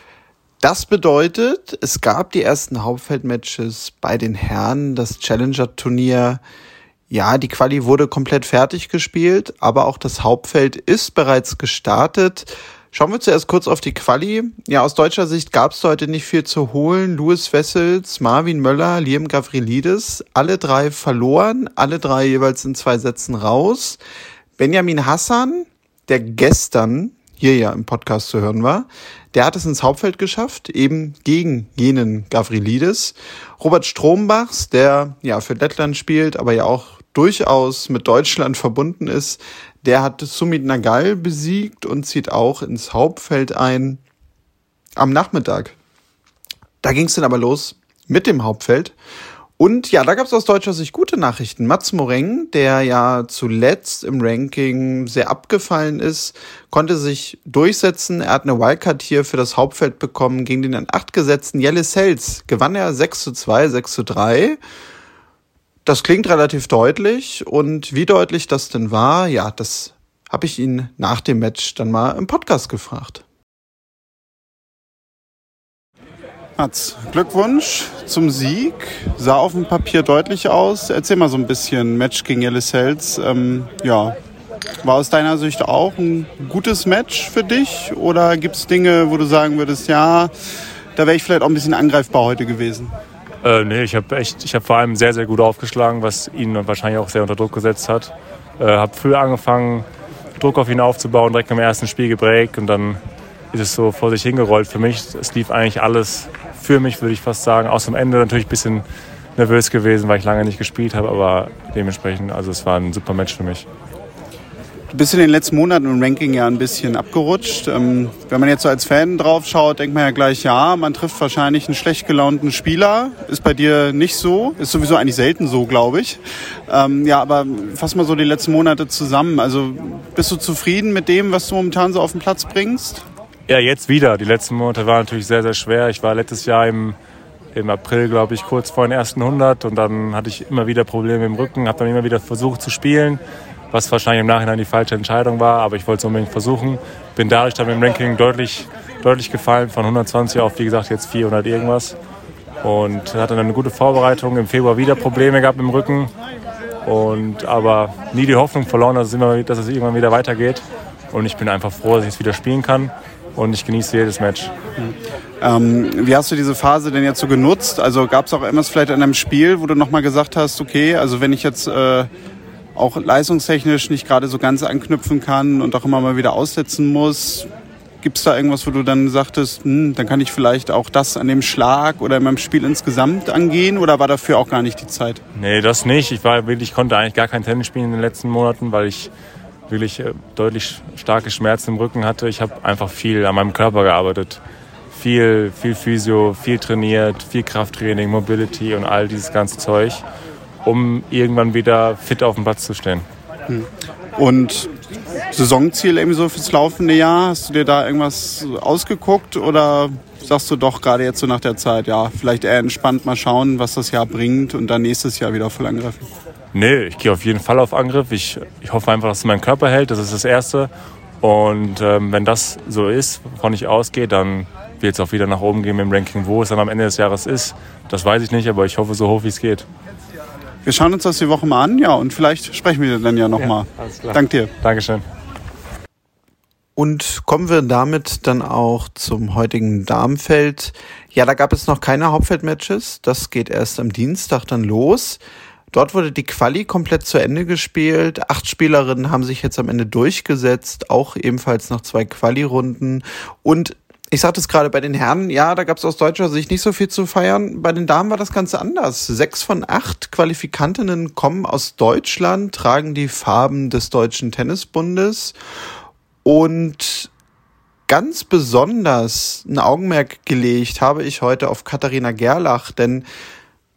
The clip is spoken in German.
Das bedeutet, es gab die ersten Hauptfeldmatches bei den Herren, das Challenger-Turnier. Ja, die Quali wurde komplett fertig gespielt, aber auch das Hauptfeld ist bereits gestartet. Schauen wir zuerst kurz auf die Quali. Ja, aus deutscher Sicht gab es heute nicht viel zu holen. Louis Wessels, Marvin Möller, Liam Gavrilidis, alle drei verloren, alle drei jeweils in zwei Sätzen raus. Benjamin Hassan, der gestern hier ja im Podcast zu hören war, der hat es ins Hauptfeld geschafft, eben gegen jenen Gavrilidis. Robert Strombachs, der ja für Lettland spielt, aber ja auch durchaus mit Deutschland verbunden ist, der hat Sumit Nagal besiegt und zieht auch ins Hauptfeld ein am Nachmittag. Da ging es dann aber los mit dem Hauptfeld. Und ja, da gab es aus deutscher Sicht gute Nachrichten. Mats Moreng, der ja zuletzt im Ranking sehr abgefallen ist, konnte sich durchsetzen. Er hat eine Wildcard hier für das Hauptfeld bekommen. Gegen den an 8 gesetzten Jelle Sels gewann er 6 zu 2, 6 zu 3. Das klingt relativ deutlich und wie deutlich das denn war, ja, das habe ich ihn nach dem Match dann mal im Podcast gefragt. Mats, Glückwunsch zum Sieg. Sah auf dem Papier deutlich aus. Erzähl mal so ein bisschen Match gegen Ellis Hells. Ähm, ja, war aus deiner Sicht auch ein gutes Match für dich? Oder gibt es Dinge, wo du sagen würdest, ja, da wäre ich vielleicht auch ein bisschen angreifbar heute gewesen? Äh, nee, ich habe echt, vor allem sehr, sehr gut aufgeschlagen, was ihn wahrscheinlich auch sehr unter Druck gesetzt hat. Äh, habe früh angefangen, Druck auf ihn aufzubauen, direkt im ersten Spiel gebreakt und dann ist es so vor sich hingerollt für mich. Es lief eigentlich alles für mich, würde ich fast sagen. Außer am Ende natürlich ein bisschen nervös gewesen, weil ich lange nicht gespielt habe, aber dementsprechend, also es war ein super Match für mich. Du bist in den letzten Monaten im Ranking ja ein bisschen abgerutscht. Ähm, wenn man jetzt so als Fan drauf schaut, denkt man ja gleich, ja, man trifft wahrscheinlich einen schlecht gelaunten Spieler. Ist bei dir nicht so. Ist sowieso eigentlich selten so, glaube ich. Ähm, ja, aber fass mal so die letzten Monate zusammen. Also bist du zufrieden mit dem, was du momentan so auf den Platz bringst? Ja, jetzt wieder. Die letzten Monate waren natürlich sehr, sehr schwer. Ich war letztes Jahr im, im April, glaube ich, kurz vor den ersten 100 und dann hatte ich immer wieder Probleme im Rücken, habe dann immer wieder versucht zu spielen was wahrscheinlich im Nachhinein die falsche Entscheidung war, aber ich wollte es unbedingt versuchen. Bin dadurch dann im Ranking deutlich, deutlich gefallen, von 120 auf, wie gesagt, jetzt 400 irgendwas. Und hatte dann eine gute Vorbereitung, im Februar wieder Probleme gehabt im Rücken. Und aber nie die Hoffnung verloren, dass es, immer, dass es irgendwann wieder weitergeht. Und ich bin einfach froh, dass ich es wieder spielen kann. Und ich genieße jedes Match. Ähm, wie hast du diese Phase denn jetzt so genutzt? Also gab es auch irgendwas vielleicht in einem Spiel, wo du nochmal gesagt hast, okay, also wenn ich jetzt äh, auch leistungstechnisch nicht gerade so ganz anknüpfen kann und auch immer mal wieder aussetzen muss. Gibt es da irgendwas, wo du dann sagtest, hm, dann kann ich vielleicht auch das an dem Schlag oder in meinem Spiel insgesamt angehen oder war dafür auch gar nicht die Zeit? Nee, das nicht. Ich war wirklich, konnte eigentlich gar kein Tennis spielen in den letzten Monaten, weil ich wirklich äh, deutlich starke Schmerzen im Rücken hatte. Ich habe einfach viel an meinem Körper gearbeitet. Viel, viel Physio, viel trainiert, viel Krafttraining, Mobility und all dieses ganze Zeug um irgendwann wieder fit auf dem Platz zu stehen. Hm. Und Saisonziel irgendwie so fürs laufende Jahr? Hast du dir da irgendwas ausgeguckt oder sagst du doch gerade jetzt so nach der Zeit, ja, vielleicht eher entspannt mal schauen, was das Jahr bringt und dann nächstes Jahr wieder voll angreifen? Nee, ich gehe auf jeden Fall auf Angriff. Ich, ich hoffe einfach, dass es mein Körper hält. Das ist das Erste. Und ähm, wenn das so ist, wovon ich ausgehe, dann wird es auch wieder nach oben gehen im Ranking. Wo es dann am Ende des Jahres ist, das weiß ich nicht, aber ich hoffe so hoch, wie es geht. Wir schauen uns das die Woche mal an, ja, und vielleicht sprechen wir dann ja nochmal. Ja, Dank dir. Dankeschön. Und kommen wir damit dann auch zum heutigen Darmfeld. Ja, da gab es noch keine Hauptfeldmatches. Das geht erst am Dienstag dann los. Dort wurde die Quali komplett zu Ende gespielt. Acht Spielerinnen haben sich jetzt am Ende durchgesetzt, auch ebenfalls nach zwei Quali-Runden. Und ich sagte es gerade bei den Herren, ja, da gab es aus deutscher Sicht nicht so viel zu feiern. Bei den Damen war das Ganze anders. Sechs von acht Qualifikantinnen kommen aus Deutschland, tragen die Farben des Deutschen Tennisbundes und ganz besonders ein Augenmerk gelegt habe ich heute auf Katharina Gerlach, denn